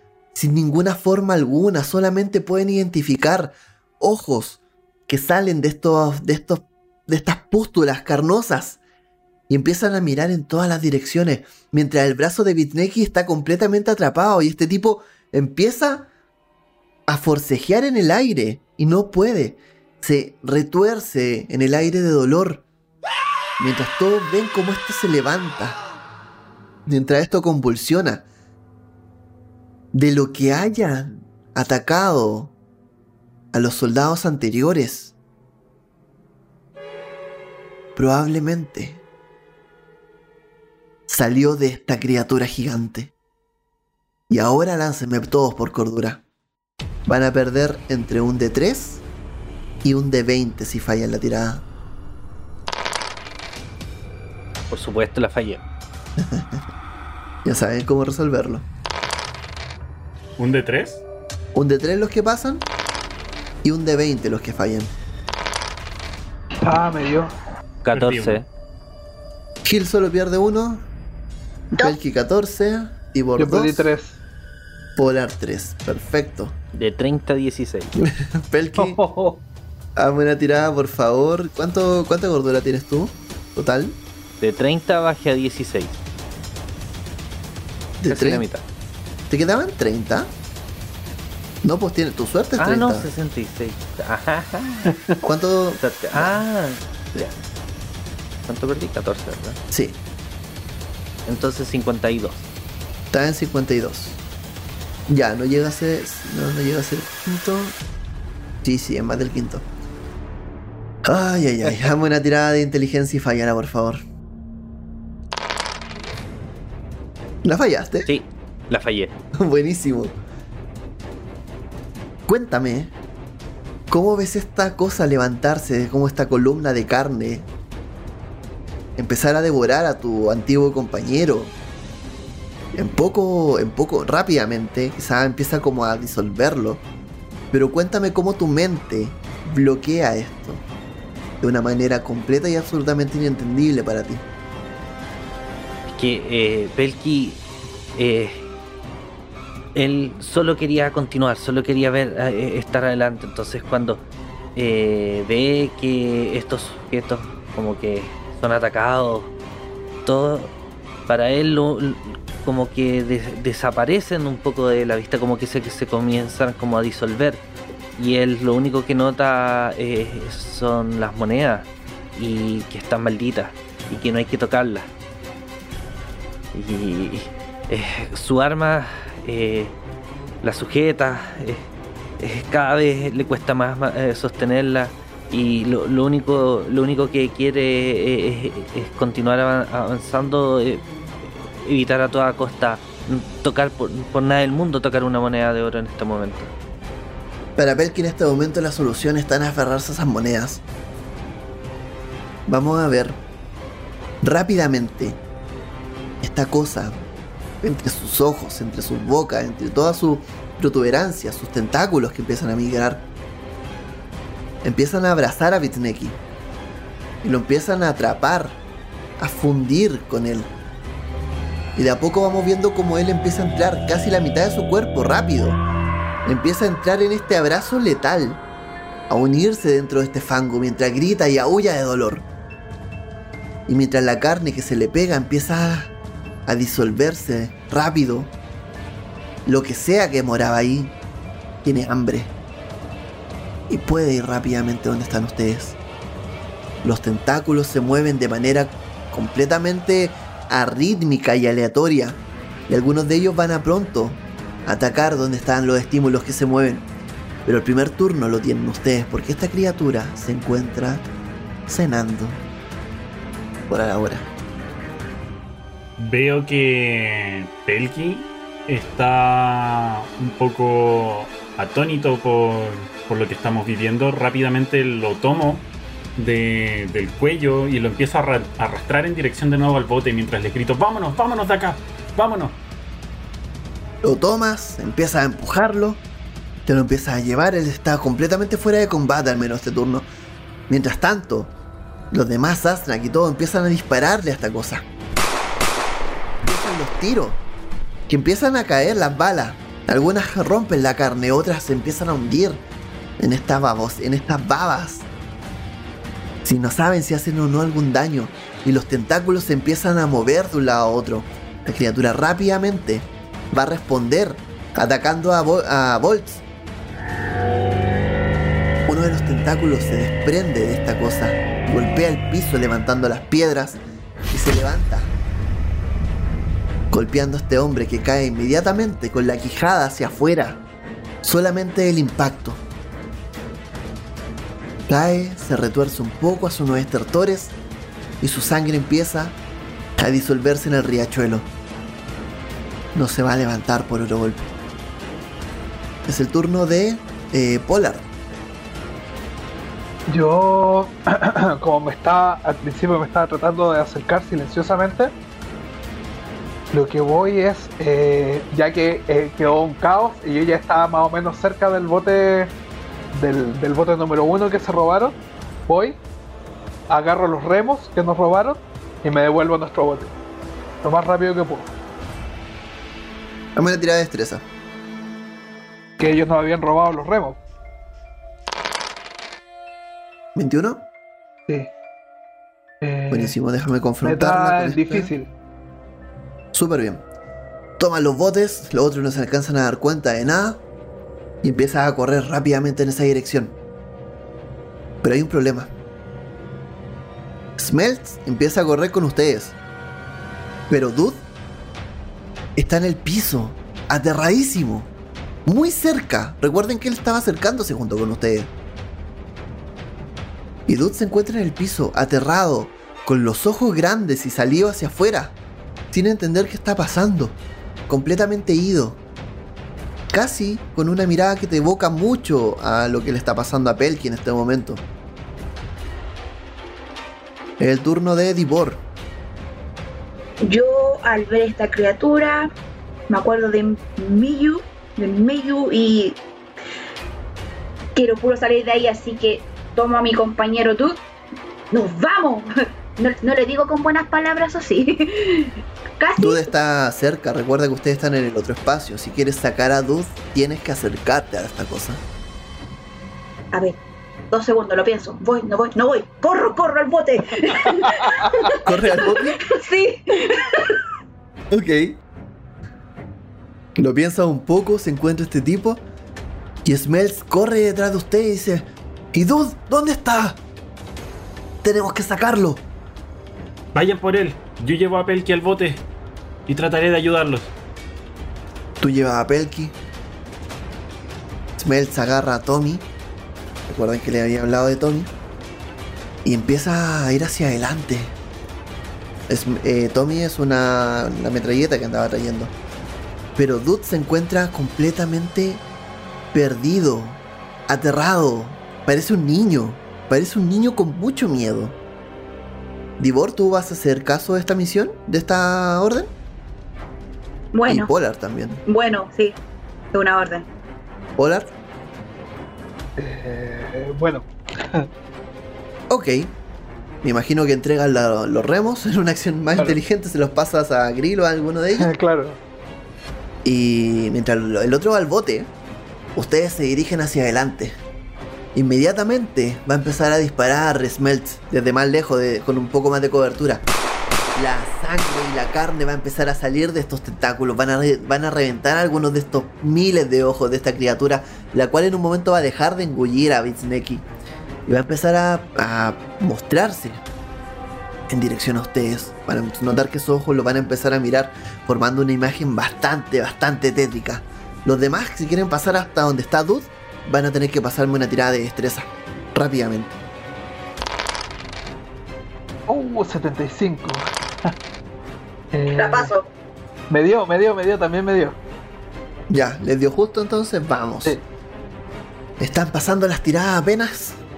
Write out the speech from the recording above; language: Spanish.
sin ninguna forma alguna, solamente pueden identificar ojos que salen de estos, de estos, de estas pústulas carnosas y empiezan a mirar en todas las direcciones, mientras el brazo de Bitneki está completamente atrapado y este tipo empieza a forcejear en el aire y no puede. Se retuerce en el aire de dolor, mientras todos ven cómo este se levanta, mientras esto convulsiona de lo que hayan atacado a los soldados anteriores. Probablemente salió de esta criatura gigante. Y ahora láncenme todos por cordura. Van a perder entre un de 3 y un de 20 si fallan la tirada. Por supuesto la fallé. ya saben cómo resolverlo. ¿Un de 3? Un de 3 los que pasan y un de 20 los que fallan. Ah, me dio. 14. Gil solo pierde uno. Pelki 14 y por Yo 2 perdí 3. Polar 3. Perfecto. De 30 a 16. Pelki, hazme una tirada por favor. ¿Cuánto, ¿Cuánta gordura tienes tú? Total. De 30 bajé a 16. De Casi la 30. mitad. ¿Te quedaban 30? No, pues tiene, tu suerte es Ah, 30. no, 66. Ajá. ¿Cuánto? Ah, ya. ¿Cuánto perdí? 14, ¿verdad? Sí, Entonces 52. está en 52. Ya, no llega a ser. No, no llega a ser quinto. Sí, sí, es más del quinto. Ay, ay, ay. Hazme una tirada de inteligencia y fallala, por favor. ¿La fallaste? Sí, la fallé. Buenísimo. Cuéntame, ¿cómo ves esta cosa levantarse, como esta columna de carne? Empezar a devorar a tu antiguo compañero. En poco, en poco, rápidamente, quizá empieza como a disolverlo. Pero cuéntame cómo tu mente bloquea esto. De una manera completa y absolutamente inentendible para ti. que eh, Belki eh, él solo quería continuar, solo quería ver eh, estar adelante. Entonces cuando eh, ve que estos sujetos como que son atacados, todo para él como que des- desaparecen un poco de la vista, como que se, se comienzan como a disolver. Y él lo único que nota eh, son las monedas y que están malditas y que no hay que tocarlas. Y eh, su arma eh, la sujeta, eh, eh, cada vez le cuesta más, sostenerla y lo, único lo único que quiere es, continuar avan- avanzando, evitar a toda costa tocar por, nada del mundo tocar una moneda de oro en este momento. Para Pelki en este momento la solución está en aferrarse a esas monedas. Vamos a ver rápidamente esta cosa entre sus ojos, entre sus bocas, entre todas sus protuberancias, sus tentáculos que empiezan a migrar. Empiezan a abrazar a Bitneki y lo empiezan a atrapar, a fundir con él. Y de a poco vamos viendo cómo él empieza a entrar casi la mitad de su cuerpo, rápido. Empieza a entrar en este abrazo letal, a unirse dentro de este fango mientras grita y aúlla de dolor. Y mientras la carne que se le pega empieza a disolverse rápido, lo que sea que moraba ahí tiene hambre y puede ir rápidamente donde están ustedes. Los tentáculos se mueven de manera completamente arrítmica y aleatoria, y algunos de ellos van a pronto a atacar donde están los estímulos que se mueven. Pero el primer turno lo tienen ustedes porque esta criatura se encuentra cenando por ahora. Veo que Pelki está un poco atónito por, por lo que estamos viviendo. Rápidamente lo tomo del cuello y lo empiezo a arrastrar en dirección de nuevo al bote mientras le grito, vámonos, vámonos de acá, vámonos. Lo tomas, empiezas a empujarlo, te lo empiezas a llevar, él está completamente fuera de combate al menos este turno. Mientras tanto, los demás Astrak y todo empiezan a dispararle a esta cosa. Tiros, que empiezan a caer las balas. Algunas rompen la carne, otras se empiezan a hundir en estas babos, en estas babas si no saben si hacen o no algún daño y los tentáculos se empiezan a mover de un lado a otro, la criatura rápidamente va a responder atacando a, a Volts. Uno de los tentáculos se desprende de esta cosa, golpea el piso levantando las piedras y se levanta, golpeando a este hombre que cae inmediatamente con la quijada hacia afuera. Solamente el impacto Cae, se retuerce un poco a sus nueve estertores y su sangre empieza a disolverse en el riachuelo. No se va a levantar por otro golpe. Es el turno de eh, Polar. Yo, como me estaba, al principio me estaba tratando de acercar silenciosamente, lo que voy es, eh, ya que eh, quedó un caos y yo ya estaba más o menos cerca del bote del, bote número uno que se robaron, voy, agarro los remos que nos robaron y me devuelvo a nuestro bote. Lo más rápido que puedo. Dame una tirada de destreza. Que ellos nos habían robado los remos. ¿21? Sí. Eh, Buenísimo, déjame confrontar. Es difícil. Súper bien. Toman los botes, los otros no se alcanzan a dar cuenta de nada y empiezas a correr rápidamente en esa dirección. Pero hay un problema. Smelts empieza a correr con ustedes. Pero Dude está en el piso, aterradísimo, muy cerca. Recuerden que él estaba acercándose junto con ustedes. Y Dude se encuentra en el piso, aterrado, con los ojos grandes y salido hacia afuera, sin entender qué está pasando, completamente ido casi con una mirada que te evoca mucho a lo que le está pasando a Pelki en este momento. El turno de Divor. Yo al ver esta criatura me acuerdo de Miyu, de Miyu y quiero puro salir de ahí, así que tomo a mi compañero tú. ¡Nos vamos! No, le digo con buenas palabras, o sí. Casi. Dude está cerca, recuerda que ustedes están en el otro espacio. Si quieres sacar a Dude, tienes que acercarte a esta cosa. A ver, dos segundos, lo pienso. Voy, no voy, no voy. Corro, corro al bote. ¿Corre al bote? Sí. ok. Lo piensa un poco, se encuentra este tipo. Y Smells corre detrás de usted y dice: ¿Y Dude, dónde está? Tenemos que sacarlo. Vayan por él. Yo llevo a Pelki al bote y trataré de ayudarlos. Tú llevas a Pelki. Smells agarra a Tommy. Recuerden que le había hablado de Tommy. Y empieza a ir hacia adelante. Eh, Tommy es una, una metralleta que andaba trayendo. Pero Dude se encuentra completamente perdido, aterrado. Parece un niño. Parece un niño con mucho miedo. Divor, ¿tú vas a hacer caso de esta misión? ¿De esta orden? Bueno. Y Polar también. Bueno, sí. De una orden. ¿Polar? Eh, bueno. ok. Me imagino que entregan la- los remos en una acción más Claro. inteligente, se los pasas a Grill o a alguno de ellos. claro. Y mientras el otro va al bote, ustedes se dirigen hacia adelante. Inmediatamente va a empezar a disparar a Resmelt desde más lejos, con un poco más de cobertura. La sangre y la carne va a empezar a salir de estos tentáculos. Van a, van a reventar algunos de estos miles de ojos de esta criatura, la cual en un momento va a dejar de engullir a Vitsneki. Y va a empezar a, a mostrarse en dirección a ustedes. Van a notar que esos ojos lo van a empezar a mirar, formando una imagen bastante, bastante tétrica. Los demás, si quieren pasar hasta donde está Dude, van a tener que pasarme una tirada de destreza. Rápidamente. Uh, 75. Eh, La paso. Me dio, me dio, me dio, también me dio. Ya, les dio justo entonces, vamos. Sí. Están pasando las tiradas apenas